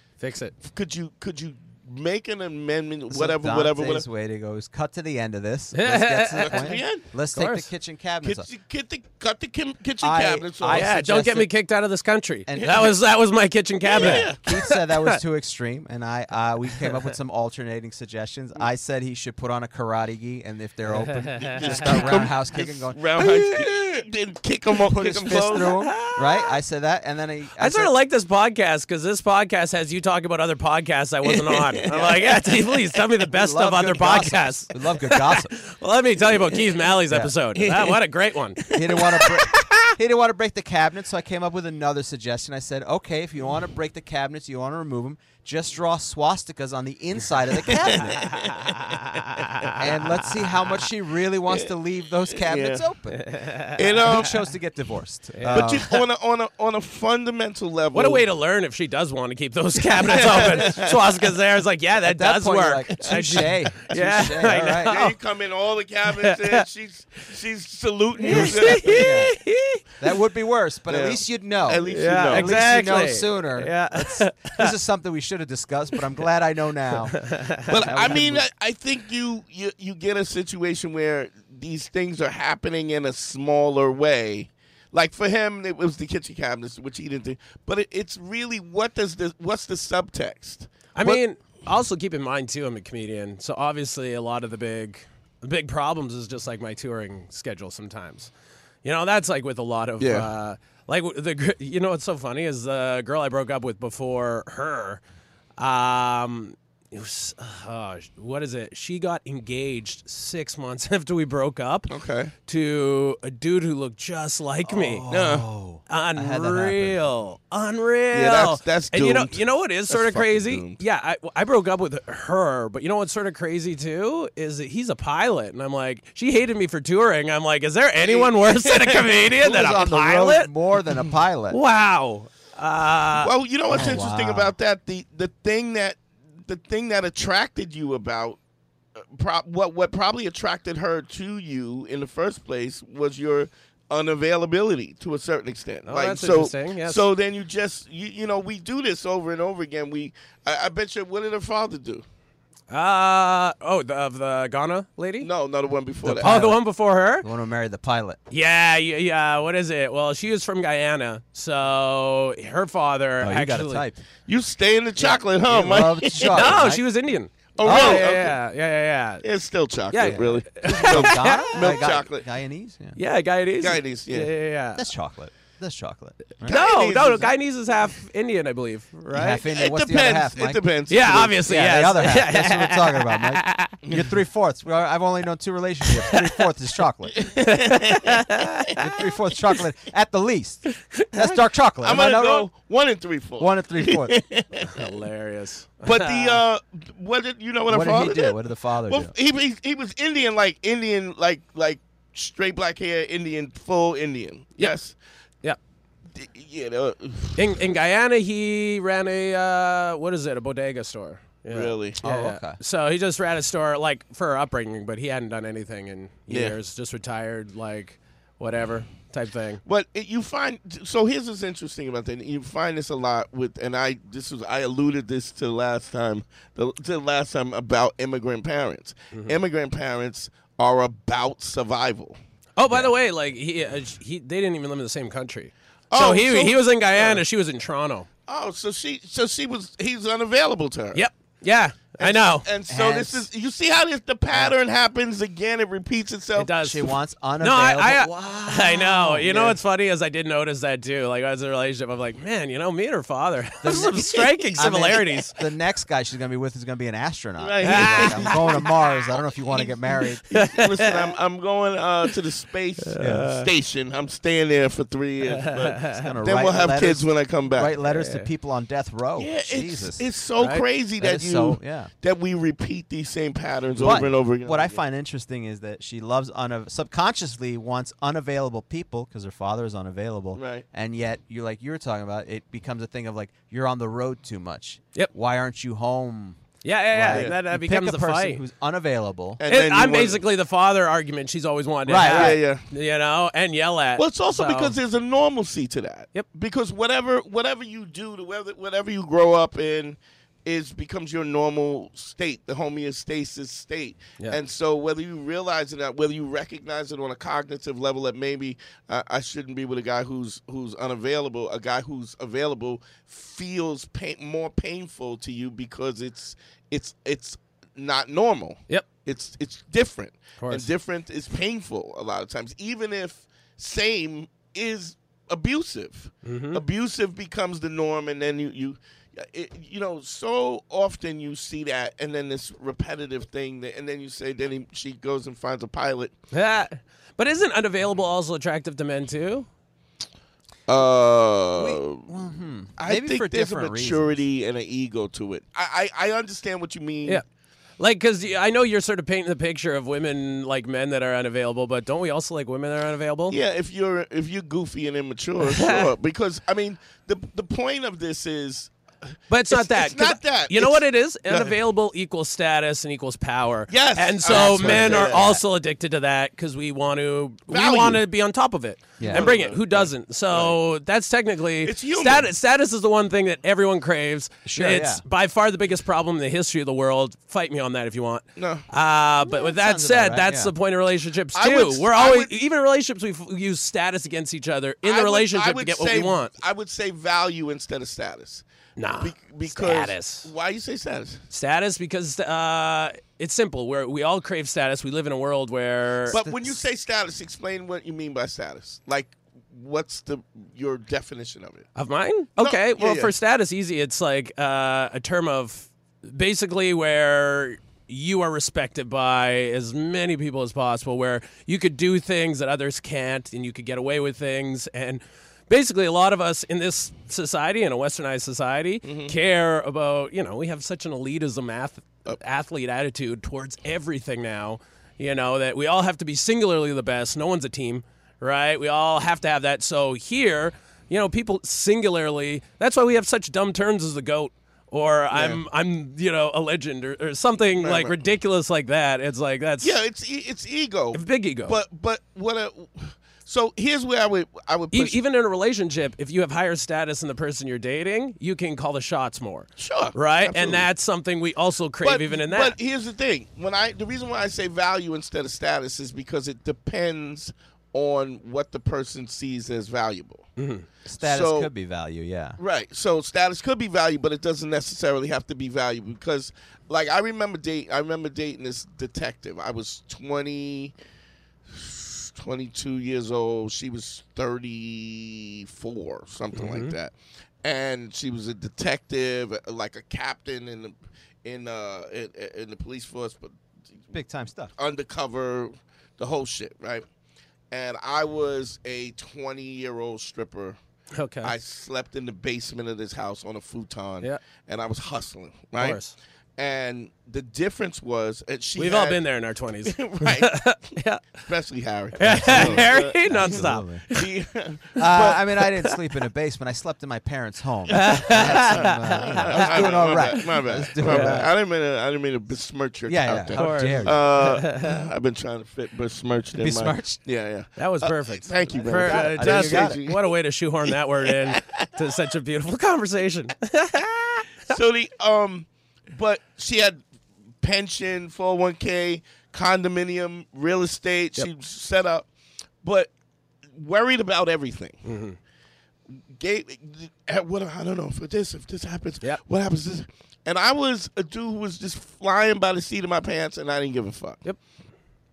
Fix it. Could you could you make an amendment? So whatever, Dante's whatever, whatever. way to go is cut to the end of this. Let's get to the Cut to point. the end. Let's Of take the course. kitchen cabinets. off. Kitchen, get the, cut the kim- kitchen I- cabinets I off. Yeah. Don't get suggested- me kicked out of this country. And- that was that was my kitchen cabinet. Yeah. Keith said that was too extreme, and I uh, we came up with some alternating suggestions. I said he should put on a karate gi, and if they're open, just start roundhouse kicking, going roundhouse, kick, then kick them up, put kick his them fist through him. Right? I said that, and then he, I sort said- of like this podcast because this podcast has you talking about other podcasts I wasn't on. I'm like, yeah, please tell me the We best love of other good gossip. podcasts. We love good gossip. Well, let me tell you about Keith Malley's Yeah. episode. Ah, what a great one. He didn't want to. Bre- he didn't want to break the cabinet, so I came up with another suggestion. I said, "Okay, if you want to break the cabinets, you want to remove them. Just draw swastikas on the inside of the cabinet, and let's see how much she really wants to leave those cabinets Yeah. open." And, um, He chose to get divorced. but Um, you, on a on a on a fundamental level, What a way to learn if she does want to keep those cabinets open. Swastika's there. It's like, yeah, that, at that does point, you're work. Like, I touche. ju- Yeah, touche, I all right. Yeah, you come in all the cabinets in. She's she's saluting you. That would be worse, but at Yeah. least you'd know. At least Yeah, you know. At least you know Exactly. sooner. Yeah. That's- this is something we should have discussed, but I'm glad I know now. But I mean, I, I think you, you you get a situation where these things are happening in a smaller way. Like for him, it was the kitchen cabinets, which he didn't. do. But it, it's really what does the what's the subtext? I What- mean, also keep in mind too, I'm a comedian, so obviously a lot of the big, the big problems is just like my touring schedule sometimes. You know, that's like with a lot of, Yeah. uh, like w- the, gr- you know, what's so funny is the girl I broke up with before her, um, it was, uh, what is it? She got engaged six months after we broke up. Okay. To a dude who looked just like me. Oh. had that happen. Unreal, unreal. that's- that's and you know, doomed. you know what is sort of fucking crazy? doomed. Yeah, I, I broke up with her, but you know what's sort of crazy too is that he's a pilot, and I'm like, she hated me for touring. I'm like, is there anyone worse than a comedian than Who's a on the road pilot? more than a pilot. Wow. Uh, well, you know what's interesting wow. about that the the thing that the thing that attracted you about uh, pro- what what probably attracted her to you in the first place was your unavailability to a certain extent. Oh, like that's so, interesting, yes. so then you just you, you know we do this over and over again. We I, I bet you what did her father do? uh, oh, the, of the Ghana lady. No, not the one before that. Oh, the one before her? The one who married the pilot. Yeah, yeah, yeah. What is it? Well, she is from Guyana, so her father Oh, you actually. got a type. you stay in the chocolate, huh, You Mike? loved No, chocolate, right? she was Indian. Oh, yeah, really? yeah, Okay. yeah, yeah, yeah, yeah. It's still chocolate, Yeah. really. From Ghana? Milk Like, Guy- chocolate. Guyanese? Yeah. Yeah, Guyanese. Guyanese, yeah. yeah, yeah. yeah. That's chocolate. That's chocolate. right? No, Guyanese no, no. is- Guyanese is half Indian, I believe, right? Half Indian. It What's the other depends. half, Mike? it depends. Yeah, It is. obviously, Yeah, yes. the other half. That's what we're talking about, Mike. You're three fourths. I've only known two relationships. Three fourths is chocolate. You're three fourths chocolate at the least. That's dark chocolate. I'm Am I gonna not go wrong? one and three fourths. One and three fourths. Hilarious. But the uh, what did you know what, What her did father he do? What did the father well, do? he, he he was Indian, like Indian, like like straight black hair, Indian, full Indian. Yes, Yeah. D- yeah. the- In, in Guyana, he ran a uh, what is it? A bodega store. Really? Oh, okay. So he just ran a store like for her upbringing, but he hadn't done anything in Yeah. years. Just retired, like whatever type thing. But it, you find so here's what's interesting about that. You find this a lot with, and I this was I alluded this to last time, the, to the last time about immigrant parents. Mm-hmm. Immigrant parents are about survival. Oh, by the way, like he, uh, sh- he they didn't even live in the same country. Oh, so he so- he was in Guyana, she was in Toronto. Oh, so she, so she was, he's unavailable to her. Yep. Yeah, I know. And so this is, Yes. you see how this the pattern happens again. It repeats itself. It does. She wants No, unavailable. I, I, wow. I know. You know what's funny is I did notice that too. Like as a relationship, I'm like, man, you know, me and her father, there's some striking I mean, similarities. the next guy she's gonna be with is gonna be an astronaut. Right. He's like, I'm going to Mars. I don't know if you want to get married. Listen, I'm, I'm going uh, to the space station. I'm staying there for three years. But Gonna then write we'll have letters- kids when I come back. Write letters to people on death row. Yeah, Jesus. it's, it's so Right? crazy That that, is you so- yeah. that we repeat these same patterns But over and over again. What I find interesting is that she loves una- subconsciously wants unavailable people because her father is unavailable. Right. And yet you're like you were talking about, it becomes a thing of like you're on the road too much. Yep. Why aren't you home? yeah, yeah, yeah. Like, that you that becomes pick a the person fight. who's unavailable. And It- then you I'm wonder- basically the father argument she's always wanted to Right, have. right. Yeah, You know, and yell at. Well, it's also So- because there's a normalcy to that. Yep. Because whatever whatever you do, to whether whatever you grow up in, is becomes your normal state, the homeostasis state. Yeah. And so whether you realize it, or not, whether you recognize it on a cognitive level that maybe uh, I shouldn't be with a guy who's who's unavailable, a guy who's available feels pain, more painful to you because it's it's it's not normal. Yep. It's it's different. course. And different is painful a lot of times. Even if same is abusive. Mm-hmm. Abusive becomes the norm and then you you it, you know so often you see that and then this repetitive thing that, and then you say then he, she goes and finds a pilot. Yeah. But isn't unavailable also attractive to men too? Uh I mm-hmm. Maybe think for there's a different reasons. maturity and an ego to it. I, I I understand what you mean. Yeah. Like, because I know you're sort of painting the picture of women like men that are unavailable, but don't we also like women that are unavailable? Yeah, if you're if you're goofy and immature, sure. Because I mean, the the point of this is But It's- it's, not that. it's not 'cause that. You know It's- what it is? ahead. Unavailable equals status and equals power. Yes. Oh, And I so was gonna men say are that. also addicted to that because we want to we Value. want to be on top of it Yeah. and bring it. Who doesn't? So that's technically It's human. Status, status is the one thing that everyone craves. Sure, It's yeah. by far the biggest problem in the history of the world. Fight me on that if you want. no. Uh, but with that sounds about said, right, that's yeah. the point of relationships I too. would- We're I always would- even in relationships we f- use status against each other I in the would- I relationship would to get say- what we want. I would say value instead of status. Nah, because status. Why you say status? Status because uh, it's simple. Where we all crave status. We live in a world where But when you say status, explain what you mean by status. Like, what's the your definition of it? of mine. Okay, yeah, well yeah. for status, easy. It's like uh, a term of basically where you are respected by as many people as possible. Where you could do things that others can't, and you could get away with things and. Basically, a lot of us in this society, in a westernized society, Mm-hmm. care about, you know, we have such an elitism ath- athlete attitude towards everything now, you know, that we all have to be singularly the best. No one's a team, right? We all have to have that. So here, you know, people singularly. That's why we have such dumb terms as the goat or I'm I'm you know a legend or, or something like right. ridiculous like that. It's like that's Yeah, it's e- it's ego. big ego. But but what a. So here's where I would I would E- push. even in a relationship, if you have higher status than the person you're dating, you can call the shots more. Sure, Right, absolutely. and that's something we also crave even in that. But here's the thing: when I the reason why I say value instead of status is because it depends on what the person sees as valuable. Status So- could be value, yeah. Right. So status could be value, but it doesn't necessarily have to be value because, like, I remember date. I remember dating this detective. I was 20, 22 years old. She was thirty four, something like that, and she was a detective, like a captain in the in uh in, in the police force, but Big time stuff. undercover, the whole shit, right? And I was a twenty year old stripper. okay, I slept in the basement of this house on a futon, Yeah. and I was hustling, of right? course. And the difference was, and she We've all had- been there in our twenties. right? yeah. Especially Harry. Harry, nonstop. Absolutely. She- Uh, I mean, I didn't sleep in a basement. I slept in my parents' home. I, had some, uh, I was doing all my right. Bad, my bad. doing my all bad. I didn't mean to. I didn't mean to besmirch your Yeah, yeah. character. How course. dare you? Uh, I've been trying to fit besmirched. in my- Besmirched? yeah, yeah. That was perfect. Uh, thank you, man. For, Got uh, it. just- I think you got it. what a way to shoehorn that word in to such a beautiful conversation. so the um, but she had pension, four hundred one k, condominium, real estate. She set up, but worried about everything. Gave eh, what I don't know if this if this happens. Yep. What happens? This, and I was a dude who was just flying by the seat of my pants, and I didn't give a fuck. Yep.